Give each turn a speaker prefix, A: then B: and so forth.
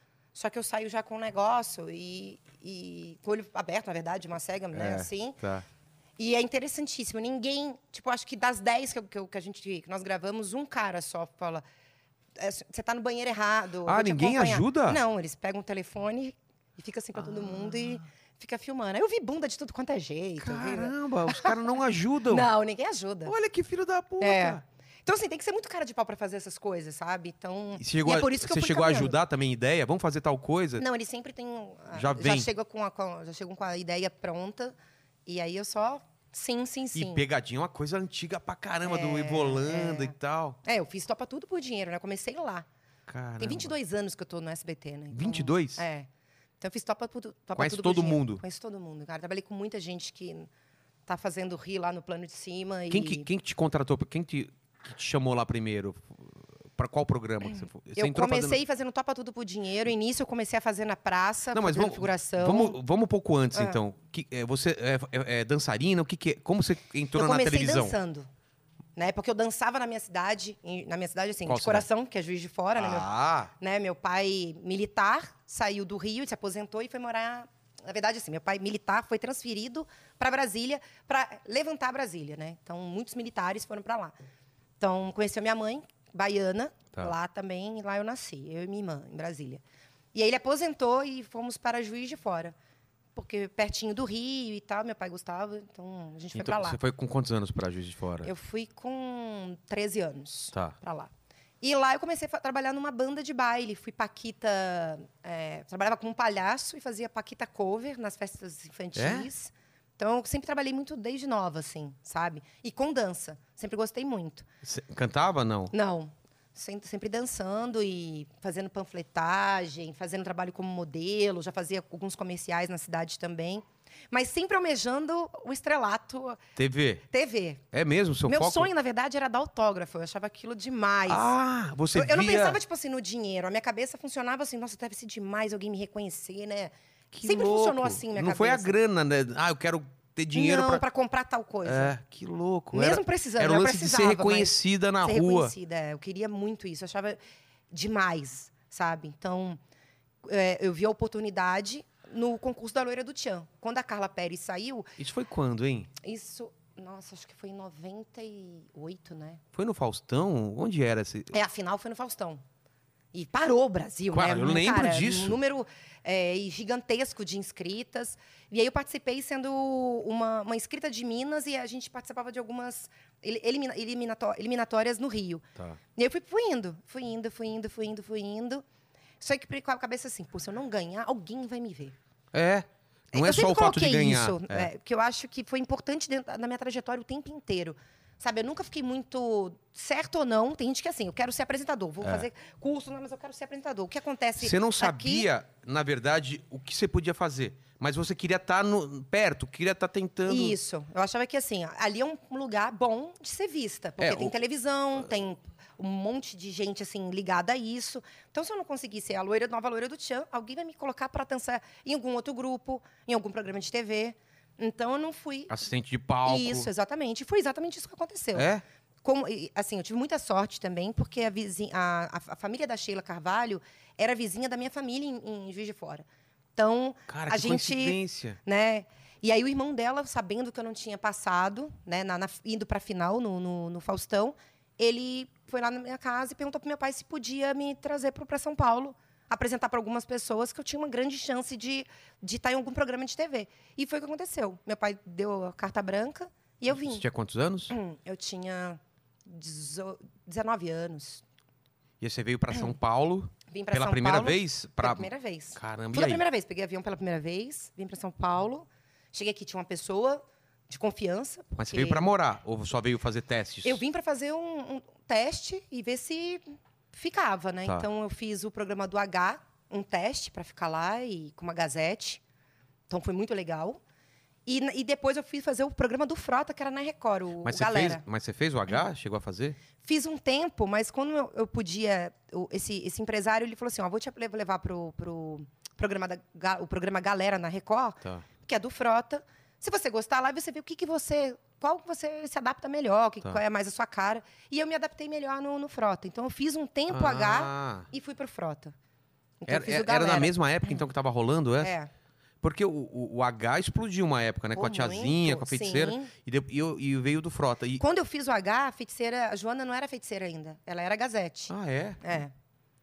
A: Só que eu saio já com um negócio e, e com o olho aberto, na verdade, uma cega, né?
B: É,
A: Assim.
B: Tá.
A: E é interessantíssimo. Ninguém. Tipo, acho que das 10 que, eu- que, eu- que a gente. Que nós gravamos, um cara só fala. "É, Você tá no banheiro errado. eu
B: Ah,
A: vou te
B: ninguém
A: acompanhar."
B: ajuda?
A: Não, eles pegam o telefone e fica assim pra todo mundo e fica filmando. Aí Eu vi bunda de tudo quanto é jeito. eu vi-
B: Ah. Caramba, os caras não ajudam.
A: Não, ninguém ajuda.
B: Olha que filho da puta.
A: É. Então, assim, tem que ser muito cara de pau pra fazer essas coisas, sabe? Então.
B: E você chegou,
A: e é
B: a-
A: por isso que eu
B: você
A: fui
B: chegou a
A: caminhando.
B: ajudar também ideia? Vamos fazer tal coisa?
A: Não, eles sempre têm. ah,
B: Já vem.
A: chega com a, com a- já chegam com a ideia pronta. E aí eu só. Sim, sim,
B: e
A: sim.
B: pegadinha é uma coisa antiga pra caramba, do Evolanda e tal.
A: É, eu fiz topa tudo por dinheiro, né? Eu comecei lá.
B: Caramba.
A: Tem 22 anos que eu tô no SBT, né? Então,
B: 22?
A: É. Então eu fiz topa, por tu- topa
B: Conhece
A: tudo por
B: todo
A: dinheiro.
B: mundo?
A: Conheço todo mundo, cara. Trabalhei com muita gente que tá fazendo rir lá no plano de cima.
B: Quem
A: e...
B: que, quem que te contratou? Quem te, que te chamou lá primeiro? Pra qual programa que você foi? Você
A: Eu
B: entrou fazendo-
A: comecei fazendo... topa tudo por dinheiro. No início eu comecei a fazer na praça,
B: Não, mas
A: fazendo
B: vamos,
A: figuração. Ah.
B: vamos, vamos um pouco antes, então. Que, é, você é, é- é dançarina? O que, que é? Como você entrou
A: eu
B: na
A: comecei
B: televisão?
A: dançando. Né? Porque eu dançava na minha cidade, em- na minha cidade, assim,
B: Qual
A: de coração, que é juiz de fora, né? Meu
B: Ah,
A: né? Meu pai militar saiu do Rio, se aposentou e foi morar. Na verdade, assim, meu pai militar foi transferido para Brasília para levantar Brasília, né? Então, muitos militares foram para lá. Então, conheceu minha mãe, baiana,
B: Tá.
A: lá também, e lá eu nasci, eu e minha irmã, em Brasília. E aí ele aposentou e fomos para Juiz de Fora, porque pertinho do Rio e tal, meu pai gostava, então a gente foi para
B: então
A: lá.
B: você foi com quantos anos pra Juiz de Fora?
A: Eu fui com 13 anos
B: Tá.
A: pra lá. E lá eu comecei a fa- trabalhar numa banda de baile. Fui Paquita. é, trabalhava como um palhaço e fazia Paquita cover nas festas infantis. Então eu sempre trabalhei muito desde nova, assim, sabe? E com dança. Sempre gostei muito.
B: Você cantava, não?
A: Não. Sem- Sempre dançando e fazendo panfletagem, fazendo trabalho como modelo, já fazia alguns comerciais na cidade também. Mas sempre almejando o estrelato
B: TV.
A: TV,
B: É mesmo o seu
A: meu
B: foco?
A: sonho, na verdade, era dar autógrafo. Eu achava aquilo demais.
B: Ah, você
A: eu, eu não
B: via-
A: pensava, tipo assim, no dinheiro. A minha cabeça funcionava assim, nossa, deve ser demais alguém me reconhecer, né?
B: Que
A: Sempre
B: louco.
A: funcionou assim, minha
B: Não
A: cabeça.
B: foi a grana, né? Ah, eu quero ter dinheiro
A: Não,
B: pra...
A: pra... comprar tal coisa.
B: É, que louco.
A: Mesmo
B: era,
A: precisando,
B: Era o
A: eu
B: lance de ser
A: precisava, mas
B: reconhecida na
A: ser
B: rua.
A: reconhecida. é. Eu queria muito isso. Eu achava demais, sabe? Então, é, eu vi a oportunidade no concurso da Loira do Tchan. Quando a Carla Pérez saiu,
B: Isso foi quando, hein?
A: isso... Nossa, acho que foi em 98, né?
B: Foi no Faustão? Onde era esse?
A: É, a final foi no Faustão. E parou o Brasil,
B: Claro,
A: né?
B: eu lembro disso.
A: Um número é, e gigantesco de inscritas. E aí eu participei sendo uma, uma inscrita de Minas e a gente participava de algumas ele- elimina- eliminató- eliminatórias no Rio.
B: Tá.
A: E aí eu fui, fui indo, fui indo, fui indo, fui indo, fui indo. Só que com a cabeça assim, pô, se eu não ganhar, alguém vai me ver.
B: É. Não é
A: eu
B: só
A: sempre
B: o fato de
A: coloquei
B: ganhar.
A: Isso,
B: É.
A: é, porque eu acho que foi importante dentro da- na minha trajetória o tempo inteiro. Sabe, eu nunca fiquei muito certo ou não. Tem gente que é assim, eu quero ser apresentador, vou
B: É.
A: fazer curso, não, mas eu quero ser apresentador. O que acontece?
B: Você não
A: aqui-
B: sabia, na verdade, o que você podia fazer. Mas você queria estar perto, queria estar tentando.
A: Isso. Eu achava que assim, ali é um lugar bom de ser vista. Porque
B: É,
A: tem
B: o-
A: televisão, tem um monte de gente assim ligada a isso. Então, se eu não conseguir ser a loira, nova loira do Tchan, alguém vai me colocar pra dançar em algum outro grupo, em algum programa de TV. Então eu não fui.
B: Assistente de palco.
A: Isso, exatamente. E Foi exatamente isso que aconteceu.
B: É?
A: Como- e, assim, eu tive muita sorte também, porque a, vizinha, a, a- a família da Sheila Carvalho era vizinha da minha família em, em Juiz de Fora. Então,
B: Cara,
A: a
B: que
A: gente
B: coincidência.
A: né? E aí o irmão dela, sabendo que eu não tinha passado, né, na, na- indo para final no, no, no Faustão, ele foi lá na minha casa e perguntou pro meu pai se podia me trazer para São Paulo, apresentar para algumas pessoas que eu tinha uma grande chance de de estar em algum programa de TV. E foi o que aconteceu. Meu pai deu a carta branca e eu
B: Você
A: vim. Hum.
B: tinha quantos anos?
A: Eu tinha dezo- 19 anos.
B: E aí você veio pra São Paulo
A: Vim para
B: pela
A: São
B: primeira
A: Paulo.
B: vez?
A: Pela
B: Pra...
A: primeira vez.
B: Caramba,
A: Pela
B: e aí?
A: primeira vez, peguei avião pela primeira vez, vim para São Paulo. Cheguei aqui, tinha uma pessoa de confiança.
B: Mas você
A: porque
B: veio pra morar? Ou só veio fazer testes?
A: Eu vim para fazer um, um teste e ver se ficava, né?
B: Tá.
A: Então eu fiz o programa do H, um teste para ficar lá e com uma gazete. Então foi muito legal. E, na- e depois eu fui fazer o programa do Frota, que era na Record, o,
B: Mas
A: o
B: você,
A: Galera.
B: fez, mas você fez o H? Chegou a fazer?
A: Fiz um tempo, mas quando eu, eu podia, o- esse, esse empresário ele falou assim: ó, vou te le- levar pro, pro programa da, ga- o programa Galera na Record,
B: Tá.
A: que é do Frota. Se você gostar lá, você vê o que, que você. Qual que você se adapta melhor, o que,
B: Tá.
A: qual é mais a sua cara. E eu me adaptei melhor no, no Frota. Então eu fiz um tempo H
B: Ah.
A: e fui pro Frota. Então eu
B: Era, é,
A: fiz o
B: era
A: Galera.
B: na mesma época, então, que tava rolando essa?
A: É.
B: Porque o, o, o H explodiu uma época, né? com
A: Pô,
B: a tiazinha,
A: muito,
B: com a feiticeira.
A: sim.
B: E, de- e eu- e veio do Frota. E...
A: Quando eu fiz o H, a feiticeira, a Joana não era feiticeira ainda. Ela era Gazete.
B: Ah, é?
A: É.